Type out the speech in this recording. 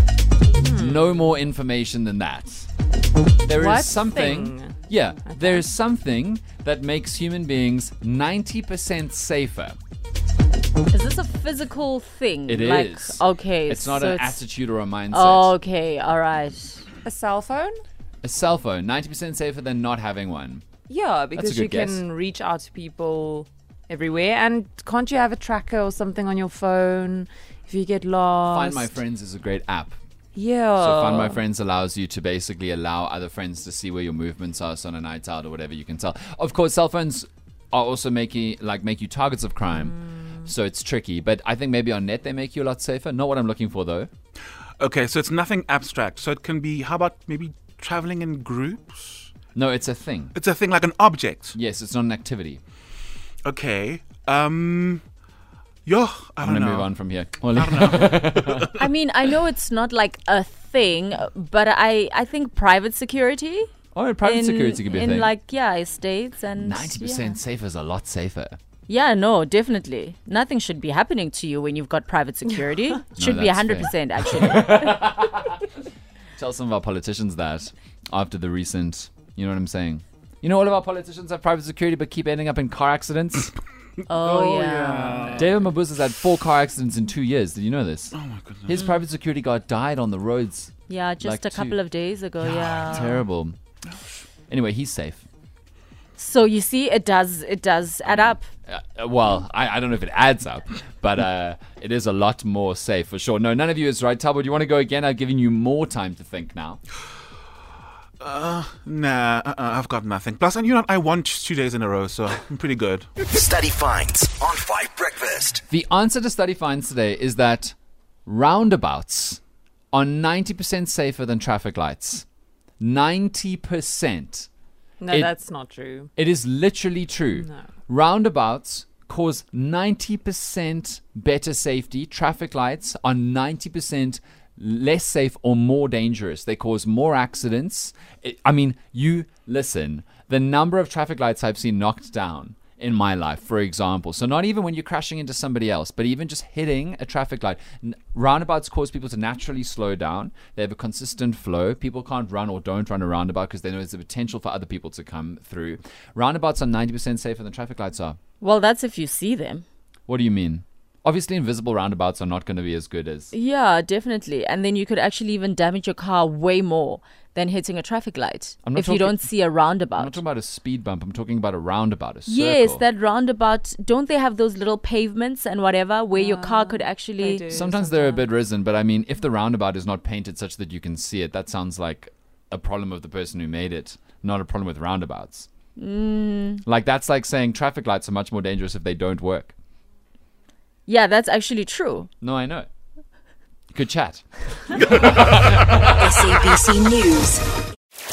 Hmm. No more information than that. There is What something. thing? Yeah, there is something that makes human beings 90% safer. Is this a physical thing? It It is. is. Okay. It's not so an it's- Oh. attitude or a mindset. okay. All right. A cell phone? A cell phone, 90% safer than not having one. Yeah, because good you guess. can reach out to people everywhere. And can't you have a tracker or something on your phone if you get lost? Find My Friends is a great app. Yeah. So Find My Um, Friends allows you to basically allow other friends to see where your movements are, so on a night out or whatever you can tell. Of course, cell phones are also making like make you targets of crime. Mm. So it's tricky. But I think maybe on net they make you a lot safer. Not what I'm looking for though. Okay, so it's nothing abstract. So it can be, how about maybe traveling in groups? No, it's a thing. It's a thing like an object. Yes, it's not an activity. Okay. Um, yo, I I'm don't gonna know. move on from here. I mean, I know it's not like a thing, but I I think private security. oh, and private in, security could be a in thing. like yeah estates and Ninety percent safer is a lot safer. Yeah. yeah, no, definitely. Nothing should be happening to you when you've got private security. should be that's hundred percent actually. Tell some of our politicians that after the recent. You know what I'm saying? You know, all of our politicians have private security, but keep ending up in car accidents. Oh, yeah. David Mabuza's had four car accidents in two years. Did you know this? Oh my goodness. His private security guard died on the roads. Yeah, just Like a couple two. of days ago. Yeah. Terrible. Anyway, he's safe. So you see, it does it does add up. Uh, uh, well, I, I don't know if it adds up, but uh, it is a lot more safe for sure. No, none of you is right. Talbot, do you want to go again? I've given you more time to think now. Nah, uh-uh, I've got nothing. Plus, and you know, what? I won two days in a row, so I'm pretty good. Study finds on Five Breakfast. The answer to study finds today is that roundabouts are 90% safer than traffic lights. 90%. No, It- that's not true. It is literally true. Roundabouts cause 90% better safety. Traffic lights are 90% less safe or more dangerous. They cause more accidents. I I mean, you listen, the number of traffic lights I've seen knocked down in my life, for example. So, not even when you're crashing into somebody else, but even just hitting a traffic light. N- Roundabouts cause people to naturally slow down. They have a consistent flow. People can't run or don't run a roundabout because they know there's a potential for other people to come through. Roundabouts are 90% safer than traffic lights are. Well, that's if you see them. What do you mean? Obviously, invisible roundabouts are not going to be as good as. Yeah, definitely. And then you could actually even damage your car way more than hitting a traffic light I'm not if talking- you don't see a I'm not roundabout. talking about a speed bump. I'm talking about a roundabout, a circle. Yes, that roundabout. Don't they have those little pavements and whatever where your car could actually? do. Sometimes they're a bit risen, but I mean, if the roundabout is not painted such that you can see it, that sounds like a problem of the person who made it, not a problem with roundabouts. Mm. Like that's like saying traffic lights are much more dangerous if they don't work. Yeah, that's actually true. No, I know. Good chat. SABC News.